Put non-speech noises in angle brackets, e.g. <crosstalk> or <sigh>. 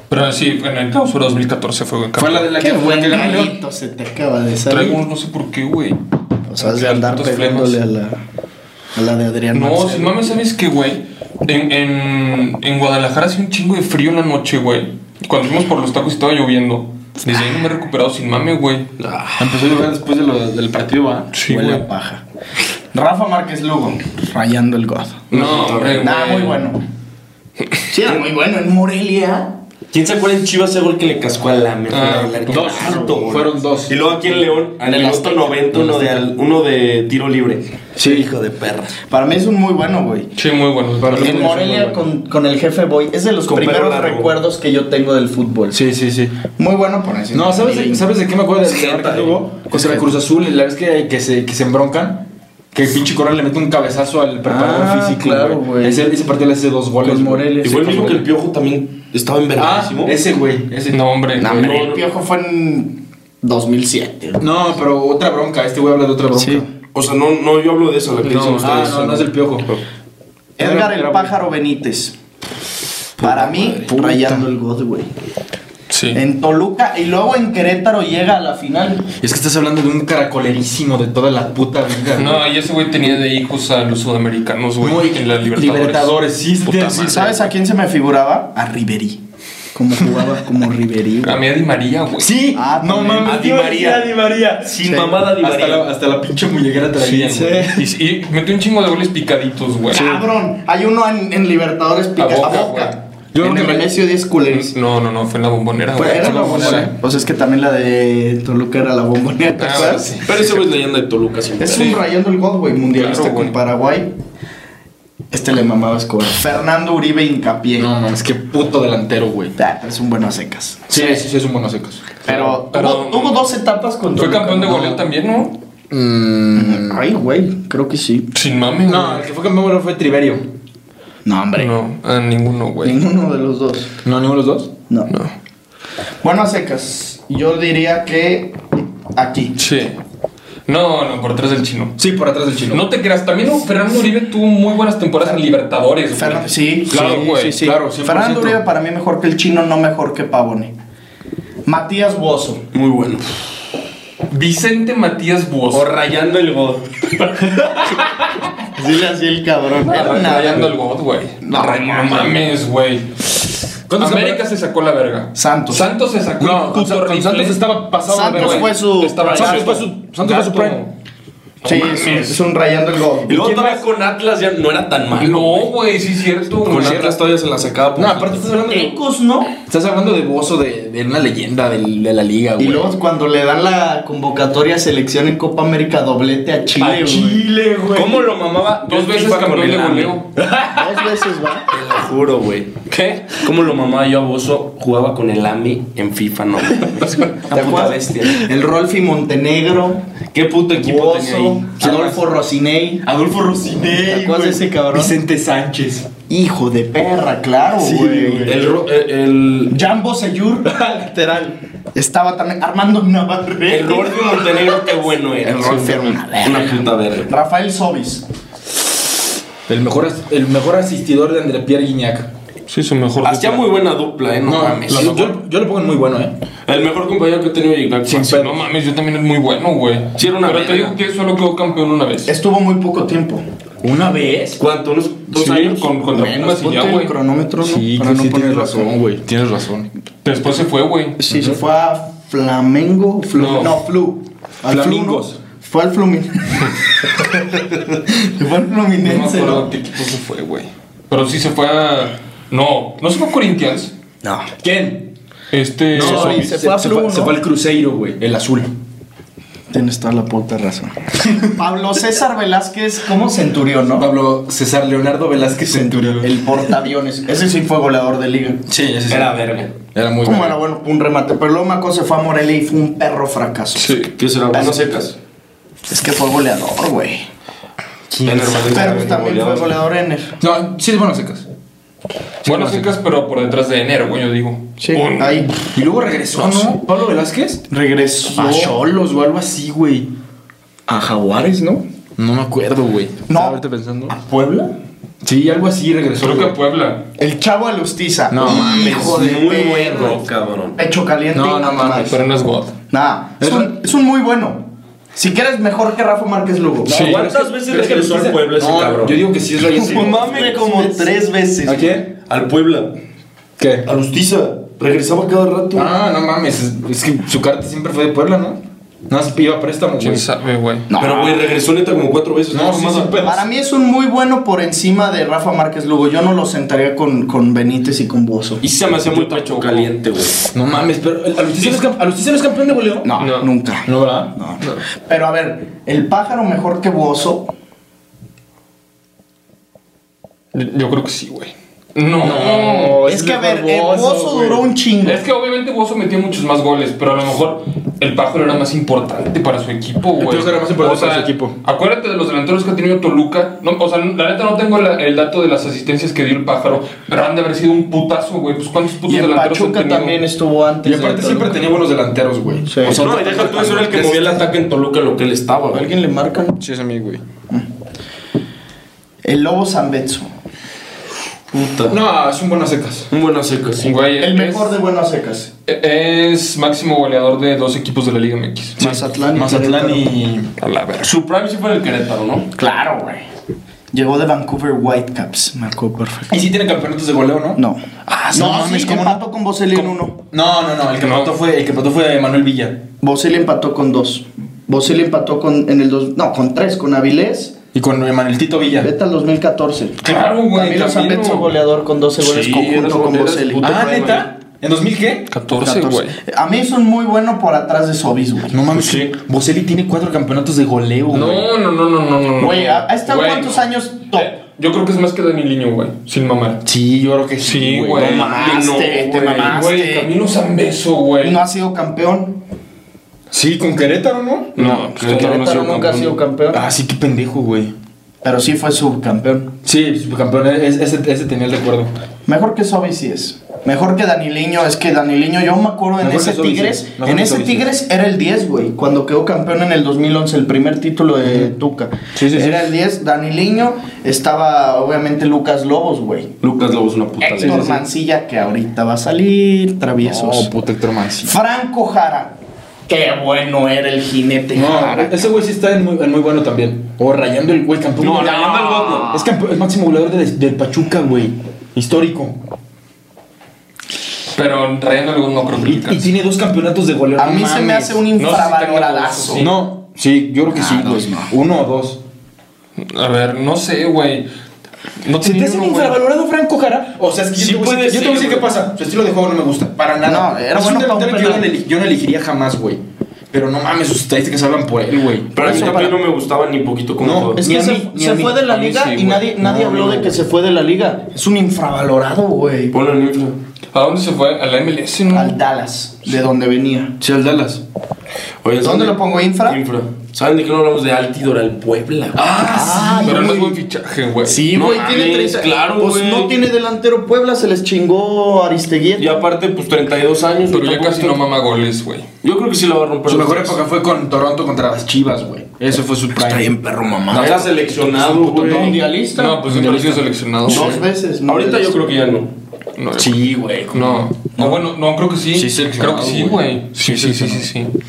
Pero sí, en el clausura 2014 fue, güey. Fue la de la que, la que ganó León. gallito se te acaba de Traigo unos, no sé por qué, güey. O sea, has de andar Altos pegándole a flemas. la, a la de Adrián No, Marcelo. si mames, ¿sabes qué, güey? En, en, en Guadalajara hace un chingo de frío en la noche, güey. Cuando fuimos por los tacos estaba lloviendo. Desde ahí no me he recuperado sin mame, güey. Empezó a llover después de lo- del partido, ¿va? Sí, Huele güey. a paja. Rafa Márquez Lugo, rayando el God. No, hombre, Nada, güey. muy bueno. Sí, era muy bueno en Morelia. ¿Quién se acuerda en Chivas ese gol que le cascó al Lame? Ah, dos. Fueron dos. Y luego aquí en León, En al el minuto Azteca. 90, uno de, al- uno de tiro libre. Sí. hijo de perra. Para mí es un muy bueno, güey. Sí, muy buenos. para mí En muy Morelia bueno. con, con el jefe Boy es de los Con primeros Pedro Largo. recuerdos que yo tengo del fútbol. Sí, sí, sí. Muy bueno por eso. No, ¿sabes de, ¿sabes de qué me acuerdo del Es de gente, Lugo? Contra Cruz Azul, la vez que, que, se, que se embroncan, que el pinche Corral le mete un cabezazo al preparador Ah, físico. claro, güey. Ese, ese partido le hace dos goles. Con güey. Morelia, Sí, Igual con mismo que el Morelia. Piojo también estaba Ah, envergadísimo. ese güey. Ese. No, hombre. No, güey. hombre, el piojo fue en 2007. No, pero otra bronca. Este güey habla de otra bronca. O sea, no, no, yo hablo de eso, la que No, dicen Ah, ustedes. no, no es el piojo. Edgar el Era- Pájaro Benítez. Para mí, Puta. rayando el God, güey. Sí. En Toluca y luego en Querétaro llega a la final. Es que estás hablando de un caracolerísimo de toda la puta vida. No, y ese güey tenía de hijos a los sudamericanos, güey. Muy en la Libertadores. Libertadores, sí, sí, Puta sí, madre. ¿Sabes a quién se me figuraba? A Riverí. Como jugaba como Riverí. <laughs> güey. A mí a Di María, güey. Sí, Ah, no también. mames. A Di iba decir María. a Di María. Sin mamada Di Hasta María. la, hasta la pinche muñequera Sí, traía. güey. güey. Y, y metió un chingo de goles picaditos, güey. Cabrón, hay uno en, en Libertadores pica A a Boca, boca. güey. Yo en creo el que- Nemesio 10 culeros. No, no, no, fue en la bombonera, Pues güey. era la bombonera. O sea, es que también la de Toluca era la bombonera, ¿te Ah, acuerdas? sí. Pero ese güey es leyenda de Toluca. siempre. Es un rayando el God, güey, mundialista Claro, güey. con Paraguay. Este le mamaba a Escobar. Fernando Uribe Hincapié. No mames, qué puto delantero, güey. Ah, pero es un bueno a secas. Sí, sí, sí, es un secos. Pero, Pero- tuvo, tuvo dos etapas con Fue Toluca, campeón de ¿no? Mm, goleo también, ¿no? Ay, güey, creo que sí. Sin mame, No, el güey. que fue campeón fue Triverio. No, hombre. No, a ninguno, güey. Ninguno de los dos. ¿No, ninguno de los dos? No. No. Bueno a secas. Yo diría que aquí. Sí. No, no, por atrás del chino. Sí, por atrás del chino. No te creas, también oh, Fernando Uribe tuvo muy buenas temporadas en Libertadores. güey. Fernan- sí, Claro, sí, güey, sí, sí. claro, 100%. Fernando Uribe para mí mejor que el chino, no mejor que Pavone. Matías Bozo. Muy bueno. Vicente Matías O Buoso. rayando el gol. Dile así el cabrón. Era una- Rayando el God, güey. No, Ray- No mames, güey. ¿Cuántos América se sacó la verga. Santos. Santos se sacó No, el con Sa- puto con rifle. Santos estaba pasado de Santos verga. fue su- Estaba Santos gato. fue su- Santos fue su Gato. prime. Sí, No es, mames. es un rayando el gol. Y luego todavía con Atlas ya no era tan malo. No, güey, sí es cierto. güey. Con Atlas todavía se la sacaba. por- No, aparte estás hablando de, Ecos, ¿no? estás hablando de Bozo, de, de una leyenda del- de la liga, Y güey. luego cuando le dan la convocatoria a selección en Copa América doblete a Chile, güey. Chile, güey. ¿Cómo <laughs> lo mamaba? Dos veces FIFA con campeón el de AME. goleo. Dos veces va. Te lo juro, güey. ¿Qué? ¿Cómo lo mamaba yo a Bozo? Jugaba con el AMI en FIFA, no. mames. <laughs> ¿Te Una puta acuerdas? bestia. El Rolfi Montenegro, ¿Qué puto equipo tenía Bozo, ahí? Adolfo Rosinei. Adolfo Rocinelli, ¿Te acuerdas de ese cabrón? Vicente Sánchez. Hijo de perra, claro, güey. El, ro- el, el, Jambo Seyur, lateral. Estaba también Armando Navarre. el Rolfi Montenegro, qué bueno era. El Rolfi era una verga. Una puta verga. Rafael Sobis. El mejor, as- el mejor asistidor de André Pierre Guignac. Sí, su mejor. Hacía muy buena dupla, ¿eh? No, No, mames. yo, yo lo pongo en muy bueno, ¿eh? El mejor compañero que he tenido y la- Sin Sí, pedo. No mames, yo también es muy bueno, güey. Sí, era una Pero te verga. digo que solo quedó campeón una vez. Estuvo muy poco tiempo. ¿Una vez? ¿Cuánto? ¿Unos dos Sí, años? con, contra Menos, Pumas y ponte ya, el güey. cronómetro, ¿no? Para no poner razón. güey. Tienes razón. Después se fue, güey. Sí, se fue a Flamengo. Flu- No. no. Flu. Al Flamingos. Flu, ¿no? Fue al <laughs> Fluminense. se fue al No me Fluminense. acuerdo No, a qué equipo se fue, güey. Pero sí se fue a. No, no se fue a Corinthians. no. ¿Quién? Este. No, Sobis. y se fue a Flu, ¿no? se fue al Cruzeiro, güey. El azul. Tienes toda la puta razón. <laughs> Pablo César Velázquez como centurión, ¿no? Pablo César Leonardo Velázquez Centurión. El portaaviones. Ese sí fue goleador de liga. Sí, ese sí. Era verga. Era muy Como bueno. era bueno, un remate. Pero luego Maco se fue a Morelia y fue un perro fracaso. Sí. ¿Qué será? Las- Unas secas. Es que fue goleador, güey. En el Madrid era Pero también fue goleador. goleador Ener. No, sí es bueno secas. Bueno, pues. sí. secas, pero por detrás de enero, güey, yo digo. Sí. Ah, Un- Ahí Y luego regresó, ¿no? Pablo Velázquez. regresó. A Cholos o algo así, güey. A Jaguares, ¿no? No me acuerdo, güey. No. Estaba ahorita pensando. ¿A Puebla? Sí, algo así regresó. Creo que a güey. Puebla. El chavo Alustiza. No mames, Hijo de Muy perra. bueno, cabrón. Pecho caliente. No, no mames. Madre. Pero no es God. Nah, es un, es un muy bueno. Si quieres, mejor que Rafa Márquez Lugo. Sí. ¿Cuántas Pero es veces que- pero es que regresó lo al quise- Puebla ese No, cabrón? Yo digo que sí es No rayado. mames, como tres veces. ¿A quién? Al Puebla. ¿Qué? A Lustiza. Regresaba cada rato. Ah, no mames. Es, es que su carta siempre fue de Puebla, ¿no? Nada más pidió a préstamo, güey. ¿Quién sabe, güey? No. Pero, güey, regresó neta como cuatro veces. No, sí, mamada. sin pedos. Para mí es un muy bueno por encima de Rafa Márquez Lugo. Yo no lo sentaría con, con Benítez y con Bozo. Y sí se me hacía muy Yo tampoco. pecho caliente, güey. No mames, pero el- Alustiza no es camp- Alustiza no es campeón de goleo. No, No. nunca. No, ¿verdad? No. Pero a ver, el pájaro mejor que Bozo. Yo, yo creo que sí, güey. No. No. Eh, es es que a ver, el mejor Bozo, Bozo güey. duró un chingo. Es que obviamente Bozo metía muchos más goles, pero a lo mejor el Pájaro era más importante para su equipo, güey. Entonces era más importante O sea, para su equipo. Acuérdate de los delanteros que ha tenido Toluca. No, o sea, la neta no tengo la- el dato de las asistencias que dio el Pájaro, pero han de haber sido un putazo, güey. Pues cuántos putos Y en delanteros han Pachuca tenido? también estuvo antes. Y aparte de siempre Toluca. tenía buenos delanteros, güey. Sí. O sea, No, y deja tú, eso era el que movía el ataque en Toluca, lo que él estaba, güey. ¿Alguien le marca? Sí, es a mí, güey. El Lobo Zambetso. Puta. No, es un buen a secas. Un buen seca, sí. Güey, El es- mejor de Buenas Secas. Es máximo goleador de dos equipos de la Liga MX. Mazatlán y Mazatlán y... A la verga. Su prime sí fue en el Querétaro, ¿no? Claro, güey. Llegó de Vancouver Whitecaps. Marcó perfecto. Y sí tiene campeonatos de goleo, ¿no? No. Ah, sí, no, no mames, sí, ¿cómo empató con Boselli en uno. No, no, no, el que No. empató fue, el que empató fue Manuel Villa. Boselli empató con dos. Boselli empató con en el dos. No, con tres, con Avilés. Y con eh, Manuel Tito Villa. Vete al 2014. Claro, güey, Camilo Camilo. Zambetso goleador con 12 goles Sí, eres conjunto con goleador, Boselli. puto. Ah, ¿neta? ¿En 2000 qué? 14, 14. güey. A mí son muy bueno por atrás de Sobis, güey. No Pues mames, Sí. Boselli tiene cuatro campeonatos de goleo, güey. No, no, no, no, no, no. Güey, ¿ha ha estado Güey. cuántos años top? Eh, Yo creo que es más que Dani Liño, güey. Sin mamar. Sí, yo creo que Sí, güey. no mamaste, te güey. mamaste. Güey, Camilo Zambeso, güey. No ha sido campeón. Sí, con Querétaro, ¿no? no, pues, claro, no ha sido Querétaro nunca ha sido campeón. Ah, sí, qué pendejo, güey. Pero sí fue subcampeón. Sí, subcampeón, es- ese, ese tenía el recuerdo. Mejor que Sobis sí es. Mejor que Daniliño. Es que Daniliño, yo me acuerdo en Mejor que ese Sobis, Tigres. sí. Mejor en que ese Sobis, sí. Tigres era el 10, güey. Cuando quedó campeón en el 2011, el primer título de Tuca. Sí, sí, sí. era el 10. Daniliño estaba, obviamente, Lucas Lobos, güey. Lucas Lobo es una puta Héctor leyenda. Mancilla, que ahorita va a salir. Traviesos. Oh, puta Héctor Mancilla. Franco Jara. Qué bueno era el jinete No, Jara. ese güey sí está en muy, en muy bueno también. O rayando el güey campeón. No, del- rayando el gordo. Es campeón, es máximo goleador del, del Pachuca, güey. Histórico. Pero rayando algo no creo que Y, y alcance. tiene dos campeonatos de goleo. A no mí se me mames. hace un No, sí, infravaloradazo. tengo- No, sí, yo creo que sí, Ah, güey. dos, no. Uno o dos. A ver, no sé, güey. No ¿Se te tenía hace un uno, güey. infravalorado Franco Jara? O sea, es que Sí yo, te voy a puede decir- yo te voy a ser, decir qué güey. pasa. Su estilo de juego no me gusta. Para nada. No, era es bueno un para un delantero que yo no, penal. eli- yo no elegiría jamás, güey. Pero no mames, sus estadísticas hablan por él, güey. Pero a mí Eso también para- no me gustaba ni poquito como No, jugador. Es Ni que a se, mí, ni se a mí. fue de la A mí liga sí, y güey. nadie, nadie No, habló no, de que güey. se fue de la liga. Es un infravalorado, güey. Ponlo en infra. ¿A dónde se fue? ¿A la MLS, no? Al Dallas, de donde venía. Sí, al Dallas. Oye, ¿saben ¿Dónde de- lo pongo? ¿Infra? Infra. ¿Saben de qué no hablamos de Altidor al Puebla? güey? Ah, Pero no güey. es buen fichaje, güey. Sí, güey, no tiene mames, 30. claro, pues güey. no tiene delantero Puebla, se les chingó Y Aristeguieta. aparte, pues 32 años. Pero güey, ya tampoco casi está- no mama goles, güey. Yo creo que sí la va a romper. Su los mejor tres. época fue con Toronto contra las Chivas, güey. Eso fue su prime. Está bien, perro mamá. No, era es- seleccionado, es un puto güey. top mundialista. No, pues siempre ha sido seleccionado. Dos güey. veces. ¿no? Ahorita yo creo que ya no. No, Sí, güey. No. No, bueno, no, creo que sí. Sí, creo seleccionado, que sí, güey. güey. Sí, sí, sí, sí, sí.